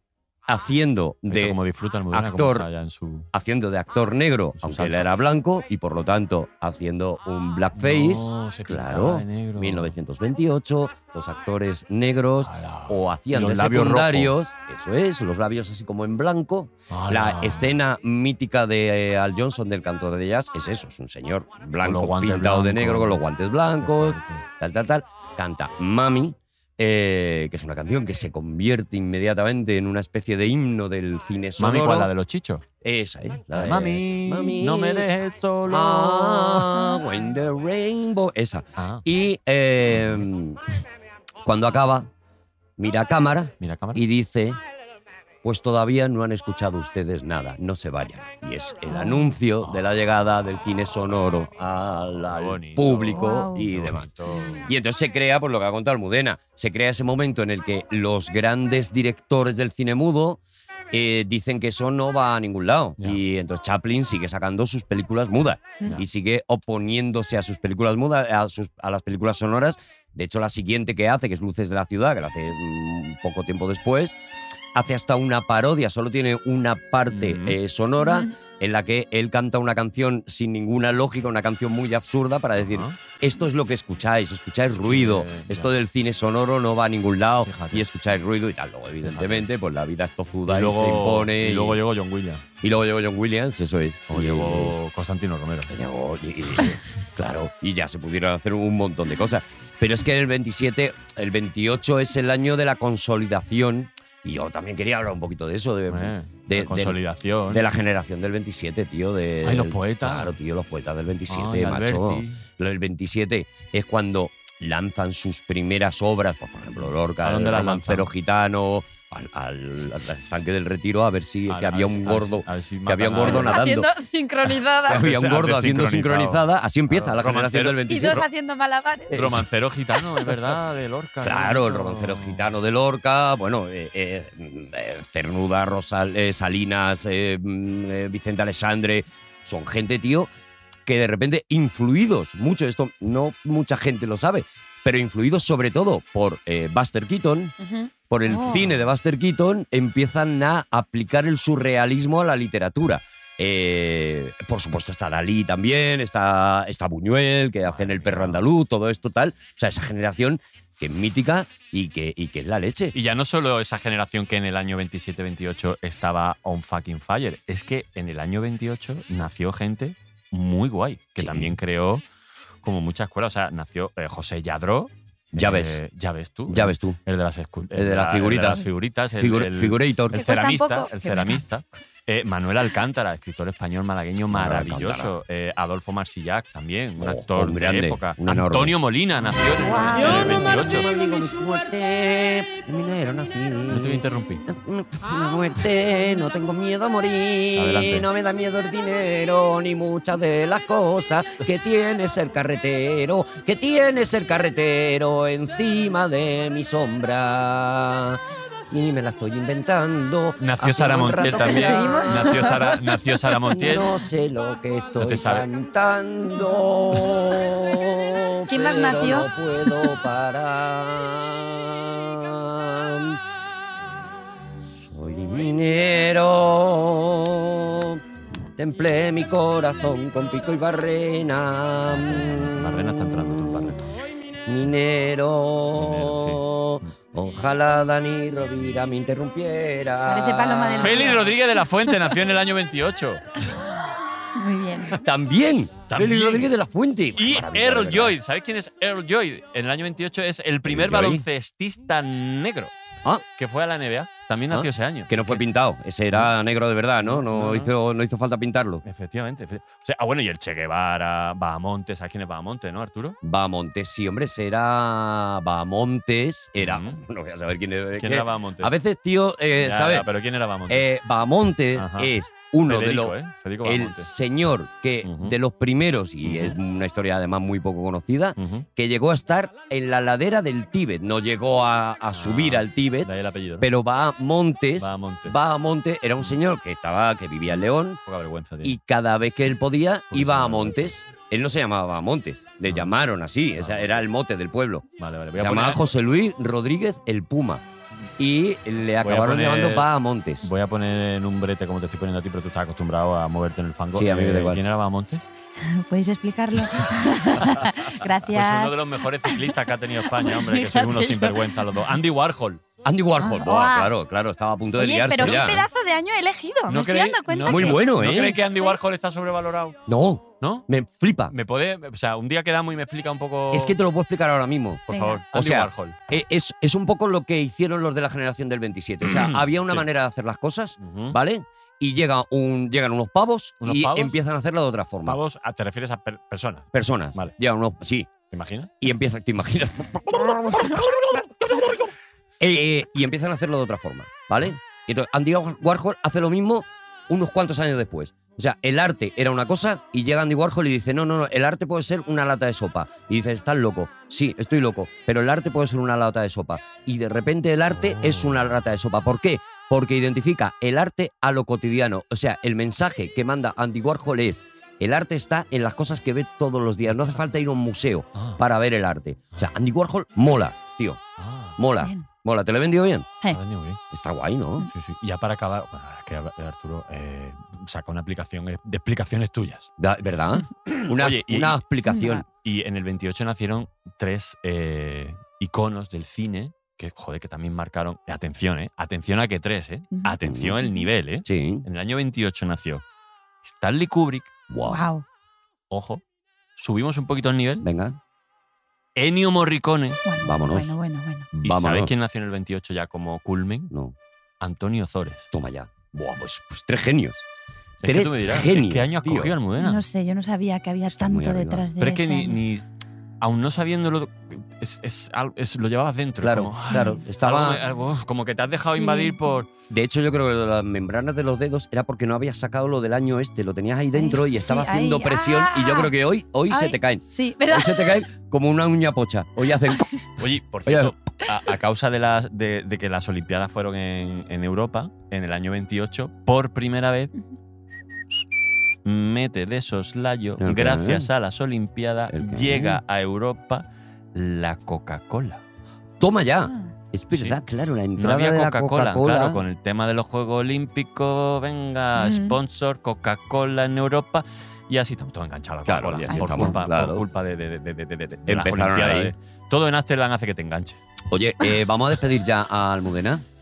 haciendo De de como disfruta Almudena, como actor. está ya en su... haciendo de actor negro, Su aunque él salsa. era blanco, y por lo tanto haciendo un blackface. No, se pintaba claro, de negro. 1928, los actores negros Ala. o hacían Y Ah, los de labios secundarios, eso es, los labios así como en blanco. Ala. La escena mítica de eh, Al Johnson del cantor de jazz es eso, es un señor blanco los guantes pintado de blancos. negro con los guantes Qué blancos, fuerte. tal, tal, tal, canta Mami, eh, que es una canción que se convierte inmediatamente en una especie de himno del cine sonoro. Mami, ¿cuál la de los chichos? Esa, ¿eh? La de- mami, Mami. no me dejes solo. Ah, when the rainbow. Esa. Ah, Y eh, cuando acaba, mira a cámara mira cámara. y dice: Pues todavía no han escuchado ustedes nada, no se vayan. Y es el Ah. anuncio de la llegada del cine sonoro al, al Qué bonito. público Guau. y Qué demás. bonito. Y entonces se crea, por lo que ha contado Almudena, se crea ese momento en el que los grandes directores del cine mudo eh, dicen que eso no va a ningún lado. Ya. Y entonces Chaplin sigue sacando sus películas mudas Ya. y sigue oponiéndose a sus películas mudas, a, sus- a las películas sonoras. De hecho, la siguiente que hace, que es Luces de la Ciudad, que la hace mm, poco tiempo después, hace hasta una parodia, solo tiene una parte Ujú. eh, sonora en la que él canta una canción sin ninguna lógica, una canción muy absurda para decir, Ajá. esto es lo que escucháis, escucháis Es que, ruido, ya. esto del cine sonoro no va a ningún lado Fíjate. y escucháis ruido y tal. Luego, evidentemente, pues la vida es tozuda y, Y luego, se impone. y luego llegó John Williams. y luego llegó John Williams, eso es. O Y- llegó Constantino Romero. y llegó- y- y- claro, y ya se pudieron hacer un montón de cosas. Pero es que el 27, el 28 es el año de la consolidación. Y yo también quería hablar un poquito de eso, de, Eh, de- la de- consolidación. de la generación del 27, tío. De, Ay, los poetas. Claro, tío, los poetas del Ay, 27, macho. Ah, Alberti. Lo del 27 es cuando lanzan sus primeras obras, pues, por ejemplo, Lorca, ¿A dónde el las romancero lanzan? gitano, al, al- al estanque del retiro, a ver si A- que a había ver si- un a ver si- gordo. a ver si que había un matan a- gordo nadando. Haciendo que sincronizadas había un antes gordo haciendo sincronizado. sincronizada. Así empieza Claro, la generación del romancero. y 27. dos haciendo malabares. Eh, Romancero gitano, es verdad, de Lorca. Claro, el ¿no? romancero gitano de Lorca, bueno, eh, eh, eh, Cernuda, Rosal, eh, Salinas, eh, mm, eh, Vicente Alessandre, son gente, tío, que de repente influidos, mucho de esto, no mucha gente lo sabe, pero influidos sobre todo por eh, Buster Keaton, Ujú. por el Oh. cine de Buster Keaton, empiezan a aplicar el surrealismo a la literatura. Eh, por supuesto está Dalí también, está, está Buñuel, que hacen El perro andaluz, todo esto tal. O sea, esa generación que es mítica y que, y que es la leche. Y ya no solo esa generación que en el año 27-28 estaba on fucking fire, es que en el año 28 nació gente muy guay, que Sí. también creó como muchas escuelas. O sea, nació eh, José Yadro. Ya eh, ves, ya ves tú. ya ¿no? ves tú. El de las, escu- El de las figuritas. las figuritas. El, Figur- el- Figurator. el Que cuesta ceramista. poco, El que cuesta. ceramista. Eh, Manuel Alcántara, escritor español malagueño Manuel maravilloso. Eh, Adolfo Marsillac también, un Oh, actor un de grande, época. un enorme. Antonio Molina nació en el Guau. año 28. suerte, No te voy a interrumpir. pues, Una muerte, no tengo miedo a morir, Adelante. no me da miedo el dinero, ni muchas de las cosas que tiene ser carretero, que tiene ser carretero encima de mi sombra. Y me la estoy inventando. Nació hace Sara un Montiel rato que también. ya. ¿Seguimos? Nació Sara, nació Sara Montiel. No sé lo que estoy te sabe. cantando. ¿Quién más pero nació? No puedo parar. Soy minero. Templé mi corazón con pico y barrena. Barrena está entrando tú, Barrena. Minero. Ojalá Dani Rovira me interrumpiera. Parece Paloma de Fe- Félix Rodríguez de la Fuente nació en el año 28. Muy bien. También. También. Félix Rodríguez de la Fuente. Y Maravilla, Earl de verdad. Lloyd, ¿sabéis quién es Earl Lloyd? En el año 28 es el primer Lloyd. baloncestista negro Ah. que fue a la NBA. También Ah. nació ese año. Que no Así fue pintado. Ese era negro de verdad, ¿no? No, No, no. Hizo, no hizo falta pintarlo. Efectivamente. efe- O sea, ah, bueno, y el Che Guevara, Bahamontes, ¿sabes quién es Bahamontes, no, Arturo? Bahamontes, sí, hombre, ese era Bahamontes. Era. Ujú. No voy a saber quién era. ¿Quién que- era Bahamontes? Eh, A veces, tío, eh, Ya, ¿sabes? ya, pero ¿quién era Bahamontes? Eh, Bahamontes Ajá. es uno Federico, de los. ¿eh? Federico El Bahamontes. señor que Ujú. de los primeros, y Ujú. es una historia además muy poco conocida, Ujú. que llegó a estar en la ladera del Tíbet. No llegó a, a subir Ah. al Tíbet, De ahí el apellido. ¿no? pero Bahamontes, Bahamontes. Bahamontes era un señor que estaba, que vivía en León, Poca vergüenza, tío. y cada vez que él podía Porque se iba a llamaba Montes. Él no se llamaba Montes, le Ah. llamaron así, Ah, esa ok. era el mote del pueblo. Vale, vale. Se Voy a, llamaba poner, José Luis Rodríguez el Puma y le acabaron poner- llamando Va a Montes. voy a poner en un brete como te estoy poniendo a ti, pero tú estás acostumbrado a moverte en el fango. Sí, a mí me da Eh, igual. ¿Quién era Bahamontes? ¿Podéis explicarlo? Pues Gracias. uno de los mejores ciclistas que ha tenido España, hombre, que Fíjate son unos yo. sinvergüenza los dos. Andy Warhol. Andy Warhol, Ah, ah. Buah, claro, claro, estaba a punto de Oye, liarse pero ya. qué pedazo de año he elegido. Me estoy cree- dando cuenta no Muy cree- que bueno, ¿No ¿eh? cree que Andy Sí. Warhol está sobrevalorado? No, ¿No? me flipa. ¿Me puede.? O sea, un día quedamos y me explica un poco. Es que te lo puedo explicar ahora mismo. Por Venga. favor, O Andy sea, Warhol. Eh, Es, es un poco lo que hicieron los de la generación del 27. O sea, había una Sí. manera de hacer las cosas, Ujú. ¿vale? Y llega un, llegan unos pavos ¿Unos y pavos? empiezan a hacerlo de otra forma. Pavos, ah, te refieres a per- personas, Personas. Vale. Llegan unos, sí, ¿te imaginas? y empiezan, ¿te imaginas? Eh, eh, y empiezan a hacerlo de otra forma, ¿vale? Y entonces Andy Warhol hace lo mismo unos cuantos años después. O sea, el arte era una cosa y llega Andy Warhol y dice, no, no, no, el arte puede ser una lata de sopa. Y dice, estás loco. Sí, estoy loco, pero el arte puede ser una lata de sopa. Y de repente el arte es una lata de sopa. ¿Por qué? Porque identifica el arte a lo cotidiano. O sea, el mensaje que manda Andy Warhol es, el arte está en las cosas que ve todos los días. No hace falta ir a un museo Ah, para ver el arte. O sea, Andy Warhol mola, tío. ah, Mola. Bien. Mola, ¿te lo he vendido bien? ha venido bien. Está guay, ¿no? Sí, sí. Y ya para acabar, bueno, es que eh, Arturo eh, saca una aplicación eh, de explicaciones tuyas. Da- ¿Verdad? Una, Oye, y- una explicación. Y en el 28 nacieron tres eh, iconos del cine que, joder, que también marcaron. Atención, ¿eh? Atención a que tres, ¿eh? Ujú. Atención el nivel, ¿eh? Sí. En el año 28 nació Stanley Kubrick, Wow. Wow. ojo, subimos un poquito el nivel, Venga, Ennio Morricone, Bueno, Vámonos. Bueno, bueno, bueno. y vámonos. ¿sabéis quién nació en el 28 ya como culmen? No, Antonio Zores. toma ya. Buah, pues, pues tres genios. Es que Tres tú me dirás, genios, ¿Qué año ha tío. cogido Almudena? No sé, yo no sabía que había Está muy tanto arriba. detrás de Pero es que ese ni, año. ni- aún no sabiéndolo, es, es al- es- lo llevabas dentro. Claro, como, ah, claro. Estaba. algo me- algo- como que te has dejado Sí. invadir por. De hecho, yo creo que lo de las membranas de los dedos era porque no habías sacado lo del año este. Lo tenías ahí dentro y sí, estaba ahí. haciendo presión. Y yo creo que hoy, hoy se Ay, te caen. Sí, Hoy ¿verdad? se te caen como una uña pocha. Hoy hacen. Oye, por Oye, cierto, a, a causa de, las, de, de que las Olimpiadas fueron en, en Europa, en el año 28, por primera vez, mete de soslayo, ¿El qué? gracias a las Olimpiadas, ¿El qué? llega a Europa la Coca-Cola. Toma ya. Ah, Es verdad, claro, la No entrada había de la Coca-Cola, Coca-Cola. claro, con el tema de los Juegos Olímpicos, venga, Ujú. sponsor, Coca-Cola en Europa, y así estamos todos enganchados a la Claro, Coca-Cola, y así por, estamos, culpa, claro. por culpa de, de, de- de- de- de- de las Empezaron Olimpiadas, ahí. eh. Todo en Amsterdam hace que te enganche. Oye, eh, vamos a despedir ya a Almudena.